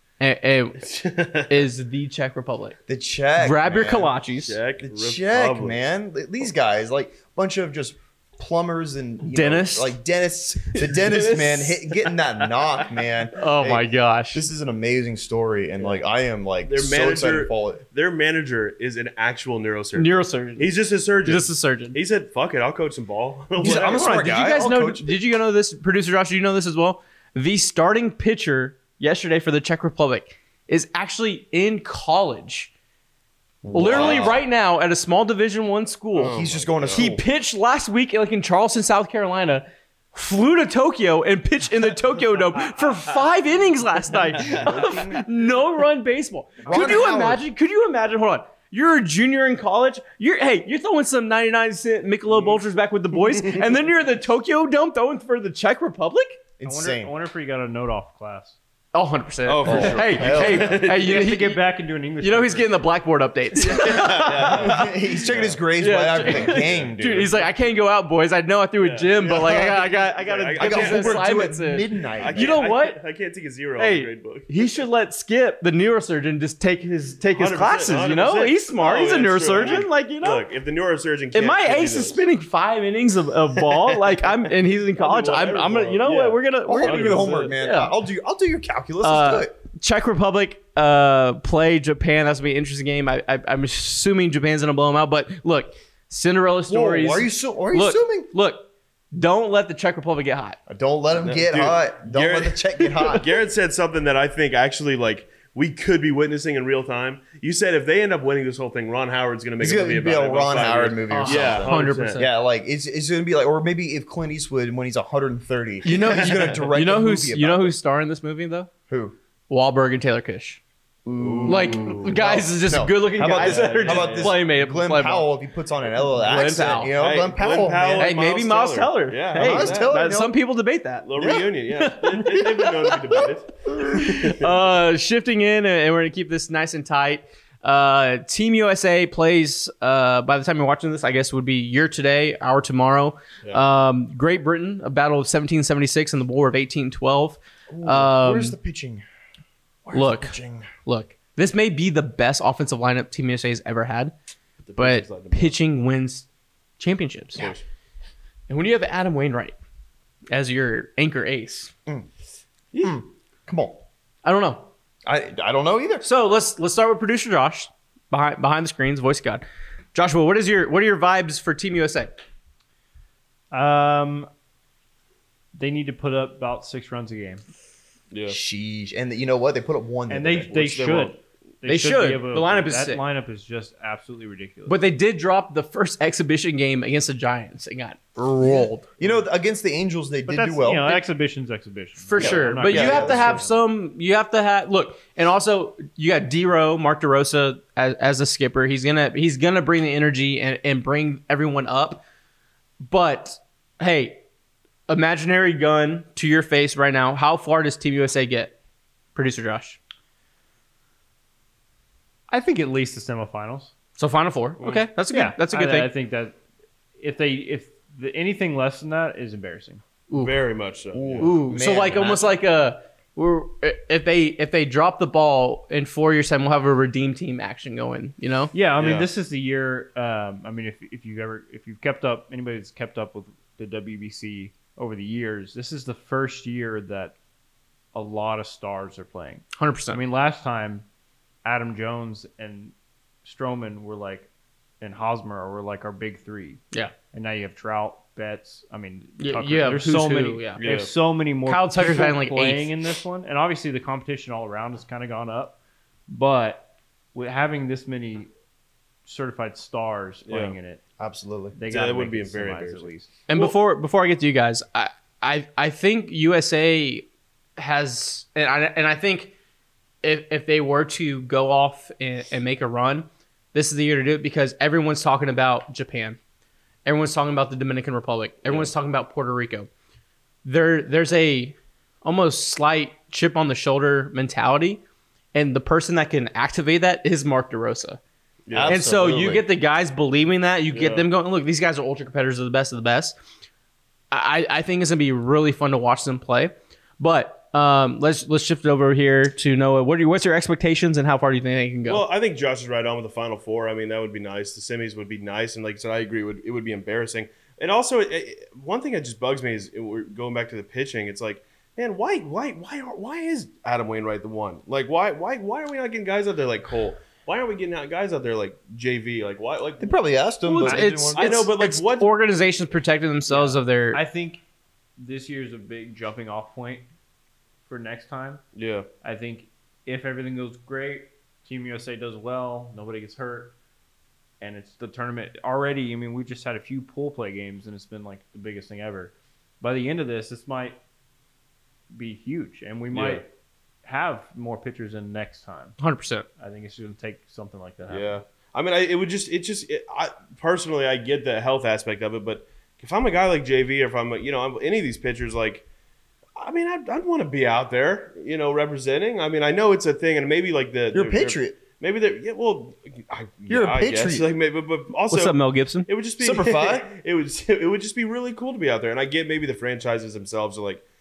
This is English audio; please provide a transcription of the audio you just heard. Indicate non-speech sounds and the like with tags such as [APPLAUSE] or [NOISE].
eh, eh, is the Czech Republic. the check. Grab your man. kolaches. Check. The check, man. Th- These guys, like bunch of just plumbers and you know, Dentists. like dentists. The dentist, Dentists. man, hit, getting that knock, man. [LAUGHS] Oh Hey, my gosh! This is an amazing story, and like I am like Their so excited manager- to follow it. Their manager is an actual neurosurgeon. Neurosurgeon. He's just a surgeon. Just a surgeon. he said, "Fuck it, I'll coach some ball." [LAUGHS] He's- Hold I'm a on, smart did guy. you guys I'll know? coach. Did you know this, producer Josh? Did you know this as well? The starting pitcher yesterday for the Czech Republic is actually in college, literally Wow. Oh, right now at a small Division One school. He's just going to he school. pitched last week, like in Charleston, South Carolina, flew to Tokyo and pitched in the Tokyo Dome for five innings [LAUGHS] last night. no run baseball. could Ron you Howard. imagine? Could you imagine? Hold on. You're a junior in college. You're hey, you're throwing some 99 cent Michelob Ultras back with the [LAUGHS] boys, and then you're in the Tokyo Dome throwing for the Czech Republic. I wonder, I Insane. wonder if he got a note off class. Oh, 100 percent. Oh, for sure. Hey, Hell hey, yeah. hey! You You, have he, to get back and do an [LAUGHS] English. you know he's paper. getting the blackboard updates. [LAUGHS] He's checking his grades Yeah. right after the game, dude. [LAUGHS] dude, he's like, I can't go out, boys. I know I threw a gym, but like, I got, I got, I [LAUGHS] got, I to I get got these Uber assignments due at in. midnight. You know what? I, can't take a zero on the Hey, grade book. he should let Skip, the neurosurgeon, just take his take his 100%, classes. You know, 100%. he's smart. Oh, He's a yeah, true. neurosurgeon. [LAUGHS] Like you know, Look, if the neurosurgeon can't if my give you ace is those- spinning five innings of, of [LAUGHS] ball, like I'm, and he's in college, I'm, I'm gonna, you know Yeah. what, we're gonna, we're I'll do gonna your homework, man. Yeah. I'll do. I'll do your calculus. Let's do Uh, it. Czech Republic uh, play Japan. That's gonna be an interesting game. I, I, I'm assuming Japan's gonna blow them out. But look, Cinderella stories. Whoa, are you so? Are you look, assuming? Look, don't let the Czech Republic get hot. Don't let him get Dude, hot. Don't Garrett- let the check get [LAUGHS] hot. [LAUGHS] Garrett said something that I think actually like we could be witnessing in real time. You said if they end up winning this whole thing, Ron Howard's going to make It's a movie gonna be about it. a about Ron five Howard years. movie or Uh, something. Yeah, 100%. Yeah. Yeah, like it's it's gonna be like, or maybe if Clint Eastwood when he's 130, You know, he's gonna direct. You know a movie who's, you about know who's starring this movie though? who? Wahlberg and Taylor Kish. Like guys, is just No. good-looking How about guys this? that are How about just this? playmate. Glenn playmate. Powell, if he puts on an LL accent, Powell. you know, Hey, Glenn Glenn Powell, Powell. man. Hey, maybe Miles Miles Teller. Teller. Yeah, Hey, Miles that- Teller, that- you know? some people debate that. Little Yeah. [LAUGHS] reunion, yeah. They- They've been known to be debated. uh, shifting in, and we're gonna keep this nice and tight. Uh, Team USA plays. Uh, by the time you're watching this, I guess would be year today, our tomorrow. Um, Great Britain, a battle of 1776 and the War of 1812. Um, Where's the pitching? Where's look. the pitching? Look, this may be the best offensive lineup Team USA has ever had, but pitching wins championships. course. And when you have Adam Wainwright as your anchor ace, Come on, I don't know. I I don't know either. So let's let's start with producer Josh behind behind the screens, voice of God. Joshua, what is your what are your vibes for Team USA? Um, they need to put up about six runs a game, Yeah. Sheesh, and you know what? They put up one. the and other they day. they which they should. won't. They should. be able to- The lineup is that sick. lineup is just absolutely ridiculous. But they did drop the first exhibition game against the Giants and got rolled you know, against the Angels, they But did that's do well. you know exhibitions exhibition for Yeah, sure. I'm not But you gonna- yeah, have to that's have some. You have to have look, and also you got Dero, Mark DeRosa as as a skipper. He's gonna he's gonna bring the energy and and bring everyone up. But hey, imaginary gun to your face right now. How far does Team USA get, producer Josh? I think at least the semifinals. So final four. Mm. Okay, that's a good. That's a good I, thing. I think that if they if the, anything less than that is embarrassing. Very much so. yeah. Ooh, so man, like man. almost like a we're if they if they drop the ball in four years time we'll have a redeem team action going. You know. Yeah, I mean, Yeah. this is the year. Um, I mean, if if you've ever if you've kept up anybody that's kept up with the WBC over the years, this is the first year that a lot of stars are playing. Hundred I percent. mean, last time Adam Jones and Stroman were like, and Hosmer were like our big three. Yeah. And now you have Trout, Betts. I mean, Yeah, Tucker. yeah, There's who's so who, many. yeah. Yeah. There's so many more. Kyle Tucker's people batting, like, playing eighth. in this one, and obviously the competition all around has kind of gone up, but with having this many certified stars playing in it, Absolutely. they Yeah, got that would be very at embarrassing. least. And Well- before before I get to you guys, I I, I think USA has and I, and I think if if they were to go off and, and make a run, this is the year to do it because everyone's talking about Japan, everyone's talking about the Dominican Republic, everyone's talking about Puerto Rico. There there's a almost slight chip on the shoulder mentality, and the person that can activate that is Mark DeRosa. Yeah. And so you Absolutely. get the guys believing that. You get Yeah. them going, look, these guys are ultra competitors of the best of the best. I, I think it's gonna be really fun to watch them play. But um, let's let's shift it over here to Noah. What are you, what's your expectations and how far do you think they can go? Well, I think Josh is right on with the final four. I mean, that would be nice. The semis would be nice, and like I said, I agree. It would, it would be embarrassing. And also, it, it- one thing that just bugs me is it, we're going back to the pitching. It's like, man, why, why, why, are, why is Adam Wainwright the one? Like, why, why, why are we not getting guys out there like Cole? Why aren't we getting out guys out there like JV? Like, why, like, They probably asked him, Well, but it's- they didn't it's- want- I know, but like, It's what? organizations protecting themselves of their I think this year's a big jumping off point for next time. yeah, I think if everything goes great, Team USA does well, nobody gets hurt, and it's the tournament already. I mean, we just had a few pool play games, and it's been like the biggest thing ever. by the end of this, this might be huge, and we might have more pitchers in next time. 100%. I think it's going to take something like Um, that. Yeah. I mean, I, it would just, it just, it, I personally, I get the health aspect of it, but if I'm a guy like JV or if I'm, a, you know, I'm, any of these pitchers, like, I mean, I'd, I'd want to be out there, you know, representing. I mean, I know it's a thing, and maybe like the You're a the- patriot. Maybe they're yeah. Well, I, You're a yeah, I guess. patriot. Like maybe, but also What's up, Mel Gibson? It would just be Semper Fi. [LAUGHS] it would it would just be really cool to be out there. And I get maybe the franchises themselves are like,